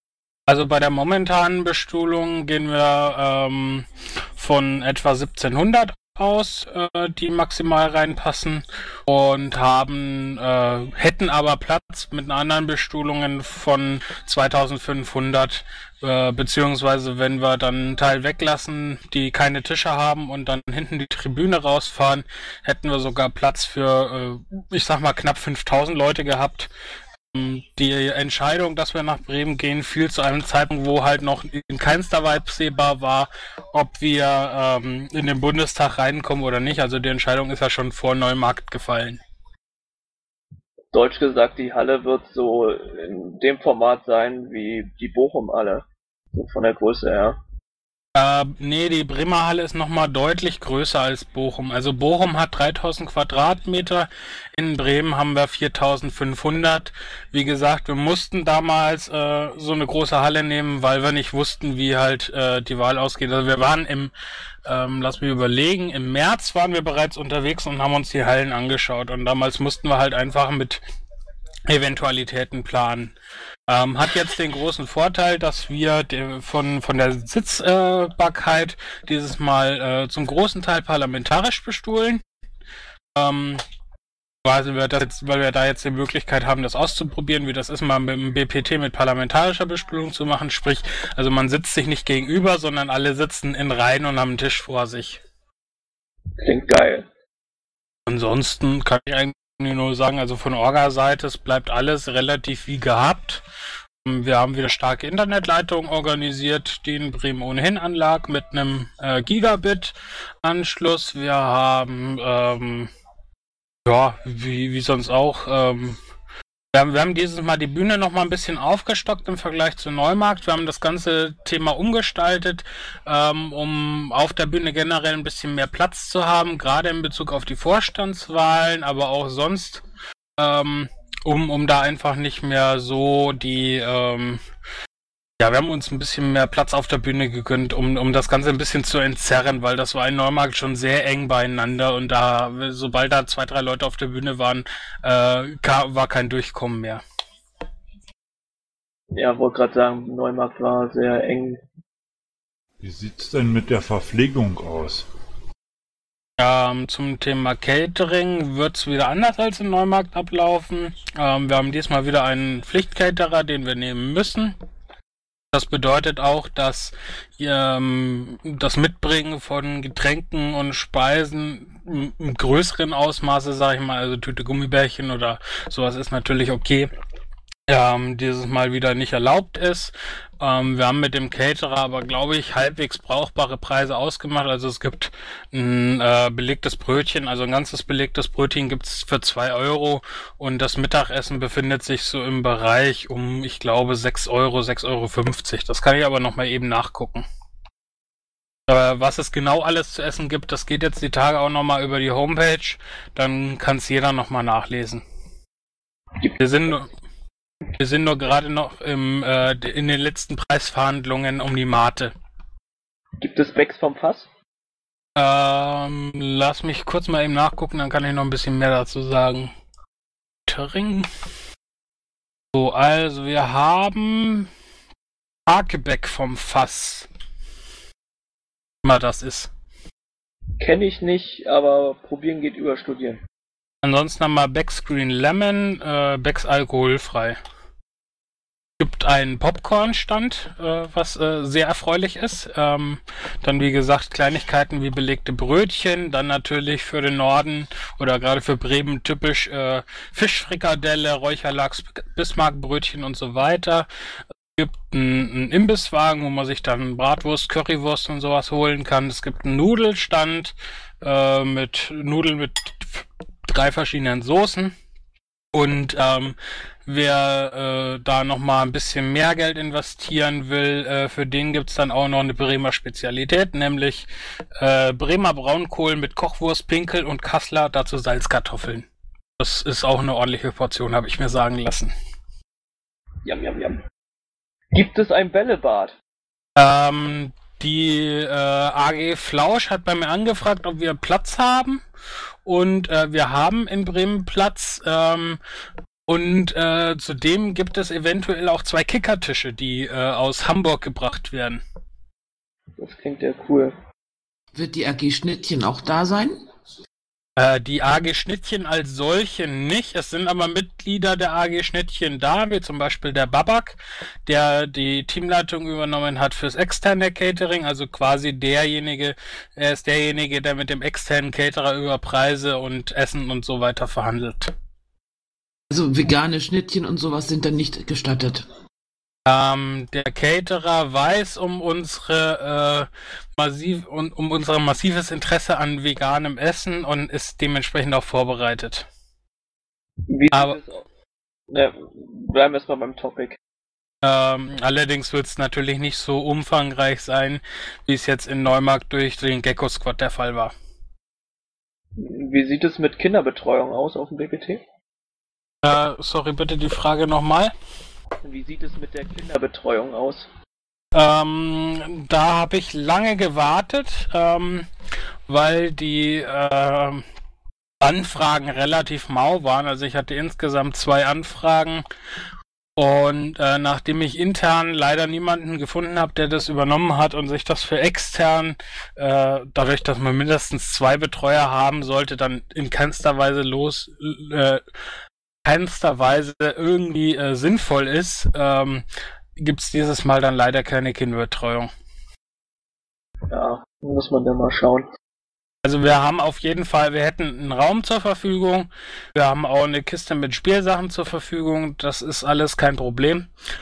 Also bei der momentanen Bestuhlung gehen wir ähm, von etwa 1700 aus, äh, die maximal reinpassen und haben äh, hätten aber Platz mit anderen Bestuhlungen von 2500 äh, beziehungsweise wenn wir dann einen Teil weglassen, die keine Tische haben und dann hinten die Tribüne rausfahren, hätten wir sogar Platz für, äh, ich sag mal, knapp 5000 Leute gehabt. Die Entscheidung, dass wir nach Bremen gehen, fiel zu einem Zeitpunkt, wo halt noch in keinster Weise absehbar war, ob wir ähm, in den Bundestag reinkommen oder nicht. Also die Entscheidung ist ja schon vor Neumarkt gefallen. Deutsch gesagt, die Halle wird so in dem Format sein wie die Bochum-Halle. So von der Größe her. Äh, nee, die Bremer Halle ist nochmal deutlich größer als Bochum. Also Bochum hat 3000 Quadratmeter, in Bremen haben wir 4500. Wie gesagt, wir mussten damals äh, so eine große Halle nehmen, weil wir nicht wussten, wie halt äh, die Wahl ausgeht. Also wir waren im, ähm, lass mich überlegen, im März waren wir bereits unterwegs und haben uns die Hallen angeschaut. Und damals mussten wir halt einfach mit Eventualitäten planen. Ähm, hat jetzt den großen Vorteil, dass wir von, von der Sitzbarkeit äh, dieses Mal äh, zum großen Teil parlamentarisch bestuhlen. Ähm, weil wir, das jetzt, weil wir da jetzt die Möglichkeit haben, das auszuprobieren, wie das ist, mal mit dem BPT mit parlamentarischer Bestuhlung zu machen. Sprich, also man sitzt sich nicht gegenüber, sondern alle sitzen in Reihen und haben einen Tisch vor sich. Klingt geil. Ansonsten kann ich eigentlich nur sagen, also von Orga-Seite, es bleibt alles relativ wie gehabt. Wir haben wieder starke Internetleitungen organisiert, die in Bremen ohnehin anlag, mit einem äh, Gigabit-Anschluss. Wir haben, ähm, ja, wie, wie sonst auch, ähm, wir haben, wir haben dieses Mal die Bühne noch mal ein bisschen aufgestockt im Vergleich zu Neumarkt. Wir haben das ganze Thema umgestaltet, ähm, um auf der Bühne generell ein bisschen mehr Platz zu haben, gerade in Bezug auf die Vorstandswahlen, aber auch sonst, ähm, um, um da einfach nicht mehr so die ähm, ja, wir haben uns ein bisschen mehr Platz auf der Bühne gegönnt, um, um das Ganze ein bisschen zu entzerren, weil das war in Neumarkt schon sehr eng beieinander und da, sobald da zwei, drei Leute auf der Bühne waren, äh, war kein Durchkommen mehr. Ja, wollte gerade sagen, Neumarkt war sehr eng. Wie sieht's denn mit der Verpflegung aus? Ähm, zum Thema Catering wird es wieder anders als in Neumarkt ablaufen. Ähm, wir haben diesmal wieder einen Pflichtcaterer, den wir nehmen müssen. Das bedeutet auch, dass ähm, das Mitbringen von Getränken und Speisen im größeren Ausmaße, sage ich mal, also Tüte Gummibärchen oder sowas ist natürlich okay, ähm, dieses Mal wieder nicht erlaubt ist. Ähm, wir haben mit dem Caterer aber, glaube ich, halbwegs brauchbare Preise ausgemacht. Also es gibt ein äh, belegtes Brötchen, also ein ganzes belegtes Brötchen gibt's für zwei Euro und das Mittagessen befindet sich so im Bereich um, ich glaube, sechs Euro, sechs Euro. fünfzig. Das kann ich aber nochmal eben nachgucken. Was es genau alles zu essen gibt, das geht jetzt die Tage auch nochmal über die Homepage. Dann kann es jeder nochmal nachlesen. Wir sind, wir sind nur gerade noch im, äh, in den letzten Preisverhandlungen um die Mate. Gibt es Becks vom Fass? Ähm, lass mich kurz mal eben nachgucken, dann kann ich noch ein bisschen mehr dazu sagen. Töring. So, also wir haben Arkebeck vom Fass. Immer das ist. Kenne ich nicht, aber probieren geht über studieren. Ansonsten haben wir Becks Green Lemon, äh, Becks alkoholfrei. gibt einen Popcorn-Stand, äh, was äh, sehr erfreulich ist. Ähm, dann, wie gesagt, Kleinigkeiten wie belegte Brötchen. Dann natürlich für den Norden oder gerade für Bremen typisch äh, Fischfrikadelle, Räucherlachs, Bismarckbrötchen und so weiter. Es gibt einen, einen Imbisswagen, wo man sich dann Bratwurst, Currywurst und sowas holen kann. Es gibt einen Nudelstand äh, mit Nudeln mit drei verschiedenen Soßen. Und ähm, wer äh, da nochmal ein bisschen mehr Geld investieren will, äh, für den gibt's dann auch noch eine Bremer Spezialität, nämlich äh, Bremer Braunkohl mit Kochwurst, Pinkel und Kassler, dazu Salzkartoffeln. Das ist auch eine ordentliche Portion, habe ich mir sagen lassen. Jam, jam, jam. Gibt es ein Bällebad? Ähm, die äh, AG Flausch hat bei mir angefragt, ob wir Platz haben. Und äh, wir haben in Bremen Platz. Ähm, und äh, zudem gibt es eventuell auch zwei Kickertische, die äh, aus Hamburg gebracht werden. Das klingt ja cool. Wird die AG Schnittchen auch da sein? Äh, die AG Schnittchen als solche nicht. Es sind aber Mitglieder der AG Schnittchen da, wie zum Beispiel der Babak, der die Teamleitung übernommen hat fürs externe Catering, also quasi derjenige, er ist derjenige, der mit dem externen Caterer über Preise und Essen und so weiter verhandelt. Also vegane Schnittchen und sowas sind dann nicht gestattet. Ähm, der Caterer weiß um unsere äh, massiv um, um unser massives Interesse an veganem Essen und ist dementsprechend auch vorbereitet. Wie Aber-? Ja, bleiben wir erstmal beim Topic. Ähm, allerdings wird es natürlich nicht so umfangreich sein, wie es jetzt in Neumarkt durch den Gecko Squad der Fall war. Wie sieht es mit Kinderbetreuung aus auf dem BPT? Äh, sorry, bitte die Frage nochmal. Wie sieht es mit der Kinderbetreuung aus? Ähm, da habe ich lange gewartet, ähm, weil die ähm, Anfragen relativ mau waren. Also ich hatte insgesamt zwei Anfragen und äh, nachdem ich intern leider niemanden gefunden habe, der das übernommen hat und sich das für extern, äh, dadurch, dass man mindestens zwei Betreuer haben sollte, dann in keinster Weise los, äh, keinster Weise irgendwie äh, sinnvoll ist, ähm, gibt's dieses Mal dann leider keine Kinderbetreuung. Ja, muss man dann mal schauen. Also wir haben auf jeden Fall, wir hätten einen Raum zur Verfügung, wir haben auch eine Kiste mit Spielsachen zur Verfügung, das ist alles kein Problem.